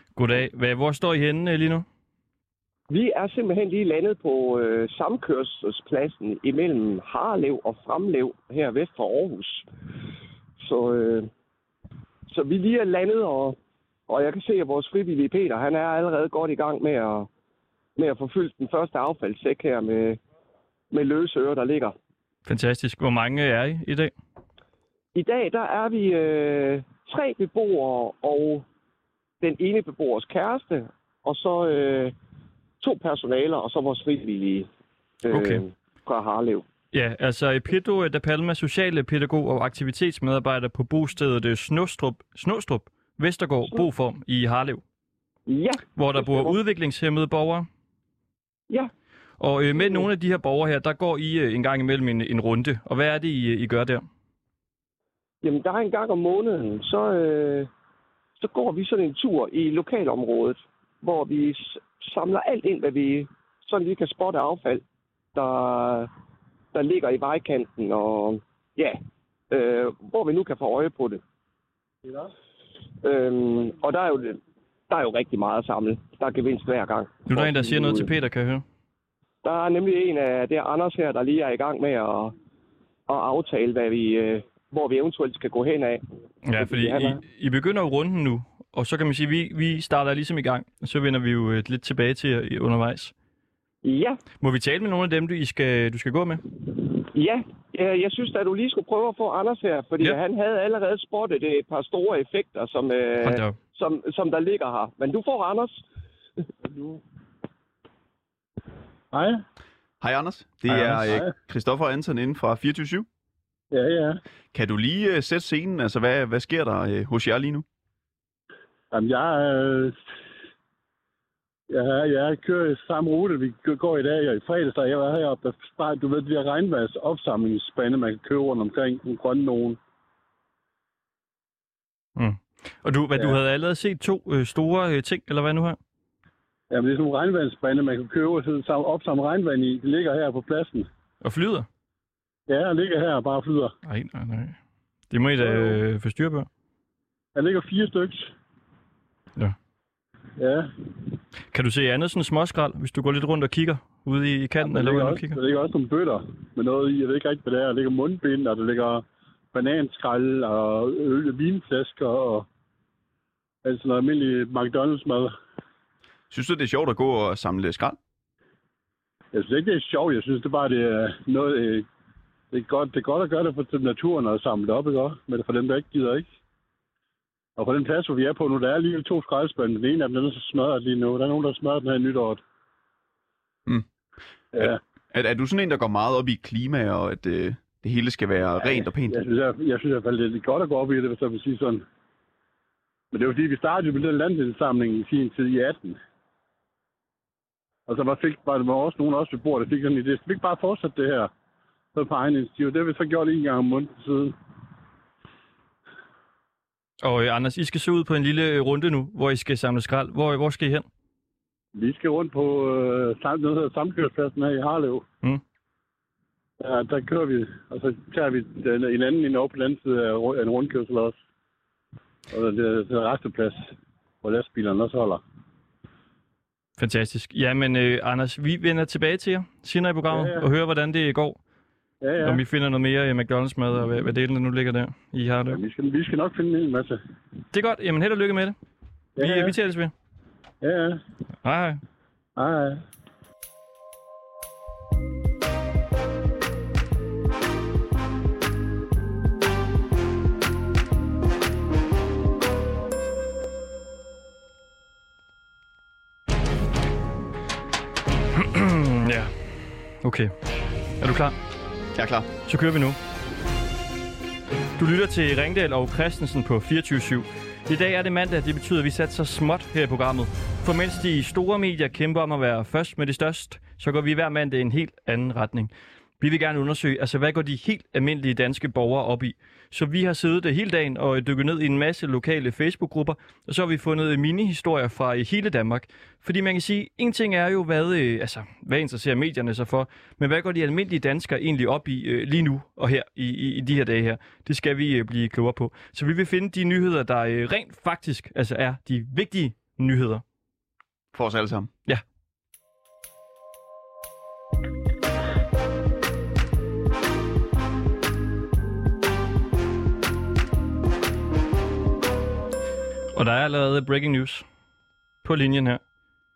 Goddag. Hvad, hvor står I henne øh, lige nu? Vi er simpelthen lige landet på øh, samkørselspladsen imellem Harlev og Fremlev her vest for Aarhus. Så, øh, så vi lige er landet, og, og jeg kan se, at vores frivillige Peter, han er allerede godt i gang med at, med at få fyldt den første affaldssæk her med, med løse ører, der ligger. Fantastisk. Hvor mange er I i dag? I dag, der er vi øh, tre beboere og den ene beboers kæreste, og så øh, to personaler, og så vores frivillige øh, Okay. fra Harlev. Ja, altså Pedro da Palma, sociale øh, pædagog og aktivitetsmedarbejder på bostedet øh, Snostrup, Snostrup Vestergaard Boform i Harlev, Ja, hvor der bor udviklingshemmede borgere. ja. Og øh, med nogle af de her borgere her, der går I øh, en gang imellem en, en runde. Og hvad er det, I, øh, I gør der? Jamen, der er en gang om måneden, så, øh, så går vi sådan en tur i lokalområdet, hvor vi s- samler alt ind, hvad vi sådan lige kan spotte affald, der, der ligger i vejkanten, og ja, øh, hvor vi nu kan få øje på det. Øhm, og der er, jo, der er jo rigtig meget at samle. Der er gevinst hver gang. Nu er der en, der siger noget øh, til Peter, kan jeg høre. Der er nemlig en af det er Anders her, der lige er i gang med at, at aftale, hvad vi, øh, hvor vi eventuelt skal gå hen af. Ja, fordi han I, er- I begynder jo runden nu, og så kan man sige, at vi, vi starter ligesom i gang, og så vender vi jo øh, lidt tilbage til jer i- undervejs. Ja, Må vi tale med nogle af dem, du, I skal, du skal gå med? ja. Øh, Jeg synes, at du lige skulle prøve at få Anders her, fordi Ja. ja. han havde allerede spottet øh, et par store effekter, som, Hold da øh, op. som, som der ligger her. Men du får Anders. Hej. Hej Anders, det Hej, er Anders. øh, Christoffer og Anton inden fra 24 Ja, ja. Kan du lige øh, sætte scenen? Altså, hvad, hvad sker der øh, hos jer lige nu? Jamen, jeg, øh, jeg, jeg kører i samme rute, vi kø- går i dag, og i fredags, der jeg var heroppe, der bare, du ved, de her regnværs opsamlingsspande, man kan købe rundt omkring den grønne nogen. Og du, hvad, du Ja. havde allerede set to øh, store øh, ting, eller hvad nu her? Jamen, det er sådan nogle regnvandsspande, man kan købe og sidde sammen- opsamle regnvand i. Det ligger her på pladsen. Og flyder? Ja, jeg ligger her og bare flyder. Nej, nej, nej. Det må I da øh, få styr på. Der ligger fire stykker. Ja. Ja, Kan du se andet sådan småskrald, hvis du går lidt rundt og kigger ude i, i kanten, der eller ligger, hvor du også, kigger? der ligger også nogle bøtter med noget i. Jeg ved ikke rigtig, hvad det er. Der ligger mundbind, og der ligger bananskrald og øl, og vinflasker og altså noget almindelig McDonald's-mad. Synes du, det er sjovt at gå og samle skrald? Jeg synes ikke, det er sjovt. Jeg synes, det er bare det er noget... øh, Det er, godt, det er godt at gøre det for til naturen og samle det op, ikke? også? Men for dem, der ikke gider, ikke? Og på den plads, hvor vi er på nu, der er lige to skraldespande. Den ene af dem, den er så smadret lige nu. Der er nogen, der har smadret den her i nytåret. Mm. Ja. Er, er du sådan en, der går meget op i klima, og at øh, det hele skal være rent og pænt? Jeg synes, jeg, jeg synes i hvert fald, det er lidt godt at gå op i det, hvis jeg vil sige sådan. Men det var fordi, vi startede jo med den landsindsamling i sin tid i 18. Og så var, fik, var der også nogen også ved bordet, der fik sådan en idé. Skal vi ikke bare fortsætte det her? Så på egen initiativ. Det har vi så gjort en gang om måneden siden. Og øh, Anders, I skal se ud på en lille øh, runde nu, hvor I skal samle skrald. Hvor, hvor skal I hen? Vi skal rundt på øh, sam, noget, der hedder samkørspladsen her i Harlev. Mm. Ja, der kører vi, og så tager vi den, en anden ind over på den anden side af ru- af en rundkørsel også. Og det er, det er resteplads, hvor lastbilerne også holder. Fantastisk. Jamen, øh, Anders, vi vender tilbage til jer senere i programmet Ja, ja. og hører, hvordan det går. Ja, Ja. ja. Om vi finder noget mere i McDonald's-mad, og hvad, hvad delen der nu ligger der i har Ja, det. vi, skal, vi skal nok finde en masse. Det er godt. Jamen, held og lykke med det. Vi, Ja, ja. ja. vi tales ved. Ja, ja. Hej, hej. Ej, ej. Mm, ja. Okay. Er du klar? Jeg er klar. Så kører vi nu. Du lytter til Ringdal og Christensen på 24 I dag er det mandag, det betyder, at vi satte så småt her i programmet. For mens de store medier kæmper om at være først med det største, så går vi hver mandag i en helt anden retning. Vi vil gerne undersøge, altså hvad går de helt almindelige danske borgere op i? Så vi har siddet øh, hele dagen og øh, dykket ned i en masse lokale Facebook-grupper, og så har vi fundet øh, mini-historier fra øh, hele Danmark. Fordi man kan sige, en ting er jo, hvad, øh, altså, hvad interesserer medierne sig for, men hvad går de almindelige danskere egentlig op i øh, lige nu og her i, i, i de her dage her? Det skal vi øh, blive klogere på. Så vi vil finde de nyheder, der øh, rent faktisk altså er de vigtige nyheder. For os alle sammen. Ja. Og der er allerede breaking news på linjen her.